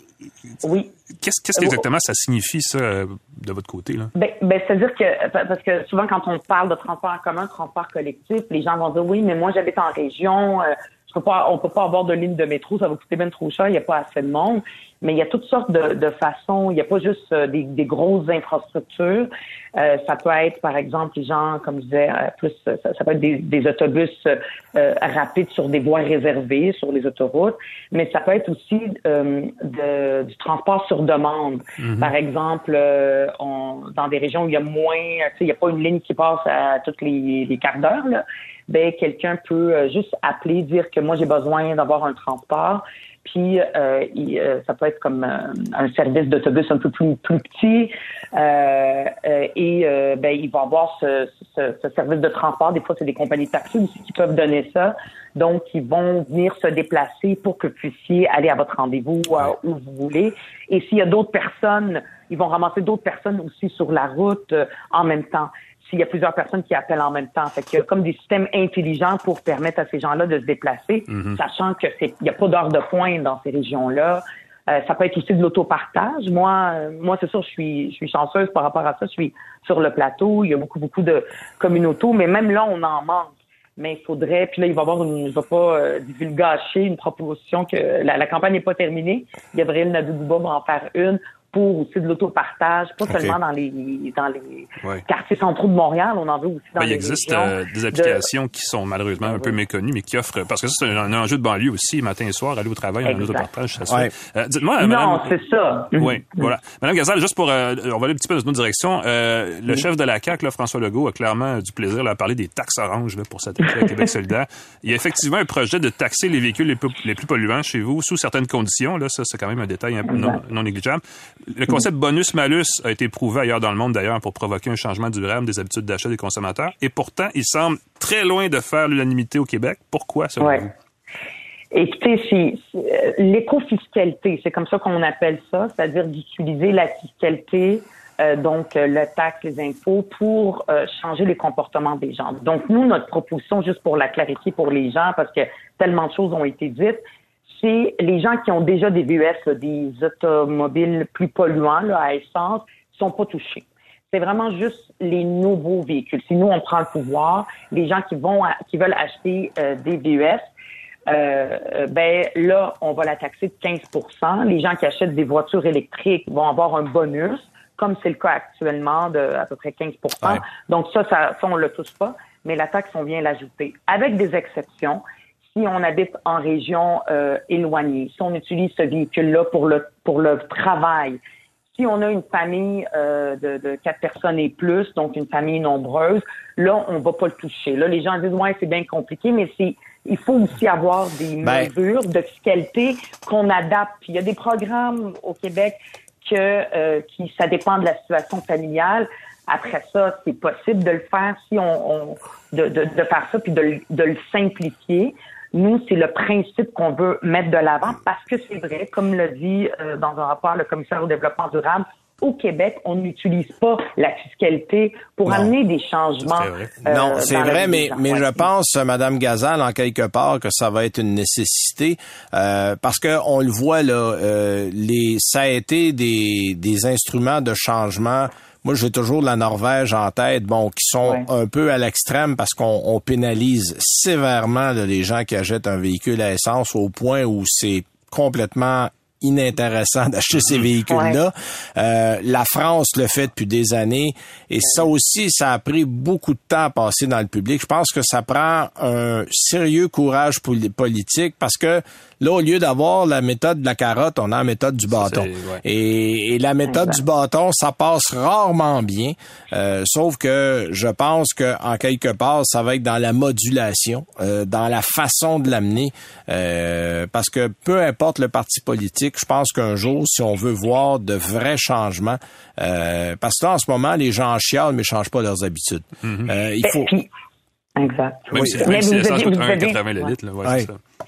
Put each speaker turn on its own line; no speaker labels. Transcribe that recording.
oui.
Qu'est-ce qu'est-ce exactement ça signifie, ça, de votre côté? Là?
Ben, ben c'est-à-dire que, parce que souvent, quand on parle de transport en commun, transport collectif, les gens vont dire, oui, mais moi, j'habite en région, euh, je peux pas, on peut pas avoir de ligne de métro, ça va coûter bien trop cher, il n'y a pas assez de monde mais il y a toutes sortes de, de façons. Il n'y a pas juste euh, des, des, grosses infrastructures. Euh, ça peut être, par exemple, les gens, comme je disais, euh, plus ça, peut être des, des autobus rapides sur des voies réservées, sur les autoroutes, mais ça peut être aussi de, du transport sur demande. Mm-hmm. Par exemple, on, dans des régions où il y a moins, il n'y a pas une ligne qui passe à toutes les, les quarts d'heure, ben quelqu'un peut juste appeler, dire que moi j'ai besoin d'avoir un transport puis euh, euh, ça peut être comme euh, un service d'autobus un peu plus, plus petit. et ben, il va avoir ce, ce, ce, service de transport. Des fois, c'est des compagnies de taxi aussi qui peuvent donner ça. Donc, ils vont venir se déplacer pour que vous puissiez aller à votre rendez-vous où vous voulez. Et s'il y a d'autres personnes, ils vont ramasser d'autres personnes aussi sur la route en même temps s'il y a plusieurs personnes qui appellent en même temps. Fait qu'il y a comme des systèmes intelligents pour permettre à ces gens-là de se déplacer, mhm. sachant que c'est il n'y a pas d'heure de pointe dans ces régions-là. Euh, ça peut être aussi de l'autopartage. Moi, euh, moi c'est sûr, je suis, je suis chanceuse par rapport à ça. Je suis sur le plateau. Il y a beaucoup, beaucoup de communautés, mais même là, on en manque. Mais il faudrait, puis là, il va y avoir une, je vais pas euh, divulgacher une proposition que la, campagne n'est pas terminée. Gabriel Nadeau-Dubois va en faire une pour aussi de l'autopartage, pas seulement dans les dans les quartiers centraux de Montréal, on en veut aussi dans ben,
les Il existe euh, des applications qui sont malheureusement un peu méconnues, mais qui offrent parce que c'est un, enjeu de banlieue aussi, matin et soir, aller au travail en autopartage, ça se fait.
Euh, dites-moi, non, c'est ça.
Oui, voilà. Madame Gazal, juste pour euh, on va aller un petit peu dans une autre direction. le chef de la CAC, là, François Legault, a clairement du plaisir à parler des taxes oranges là, pour s'attaquer à Québec solidaire. Il y a effectivement un projet de taxer les véhicules les plus, les plus polluants chez vous sous certaines conditions. Là, ça c'est quand même un détail un peu non, non négligeable. Le concept bonus malus a été prouvé ailleurs dans le monde d'ailleurs pour provoquer un changement durable des habitudes d'achat des consommateurs. Et pourtant, il semble très loin de faire l'unanimité au Québec. Pourquoi, selon ouais. vous?
Écoutez, c'est euh, l'éco-fiscalité, c'est comme ça qu'on appelle ça, c'est-à-dire d'utiliser la fiscalité, euh, donc euh, le taxe, les impôts, pour changer les comportements des gens. Donc nous, notre proposition, juste pour la clarifier pour les gens, parce que tellement de choses ont été dites, c'est les gens qui ont déjà des VUS, des automobiles plus polluants là, à essence, sont pas touchés. C'est vraiment juste les nouveaux véhicules. Si nous on prend le pouvoir, les gens qui vont qui veulent acheter euh, des VUS, euh, euh, ben là on va la taxer de 15% Les gens qui achètent des voitures électriques vont avoir un bonus, comme c'est le cas actuellement de à peu près 15 Donc ça, ça, ça on le touche pas, mais la taxe on vient l'ajouter avec des exceptions si on habite en région euh, éloignée, si on utilise ce véhicule-là pour le pour le travail, si on a une famille euh, de, de, quatre personnes et plus, donc une famille nombreuse, là, on va pas le toucher. Là, les gens disent ouais, c'est bien compliqué, mais c'est il faut aussi avoir des ben mesures de fiscalité qu'on adapte. Puis il y a des programmes au Québec que euh, qui ça dépend de la situation familiale. Après ça, c'est possible de le faire si on, on de, de, de, faire ça puis de, de le simplifier. Nous, c'est le principe qu'on veut mettre de l'avant parce que c'est vrai, comme le dit euh, dans un rapport le commissaire au développement durable, au Québec, on n'utilise pas la fiscalité pour amener des changements.
Euh, non, c'est vrai, mais, mais je pense, Madame Gazal, en quelque part, que ça va être une nécessité euh, parce que on le voit là, les ça a été des, des instruments de changement moi, j'ai toujours la Norvège en tête, bon, qui sont un peu à l'extrême parce qu'on pénalise sévèrement les gens qui achètent un véhicule à essence au point où c'est complètement inintéressant d'acheter ces véhicules-là. Euh, la France le fait depuis des années et ça aussi, ça a pris beaucoup de temps à passer dans le public. Je pense que ça prend un sérieux courage politique parce que Là, au lieu d'avoir la méthode de la carotte, on a la méthode du bâton. Et, la méthode du bâton, ça passe rarement bien. Euh, sauf que je pense que en quelque part, ça va être dans la modulation, euh, dans la façon de l'amener. Euh, parce que peu importe le parti politique, je pense qu'un jour, si on veut voir de vrais changements, parce que là, en ce moment, les gens chialent, mais changent pas leurs habitudes.
Mm-hmm. il faut. Exact.
Même si, même si 80 litres, là, ouais, ça.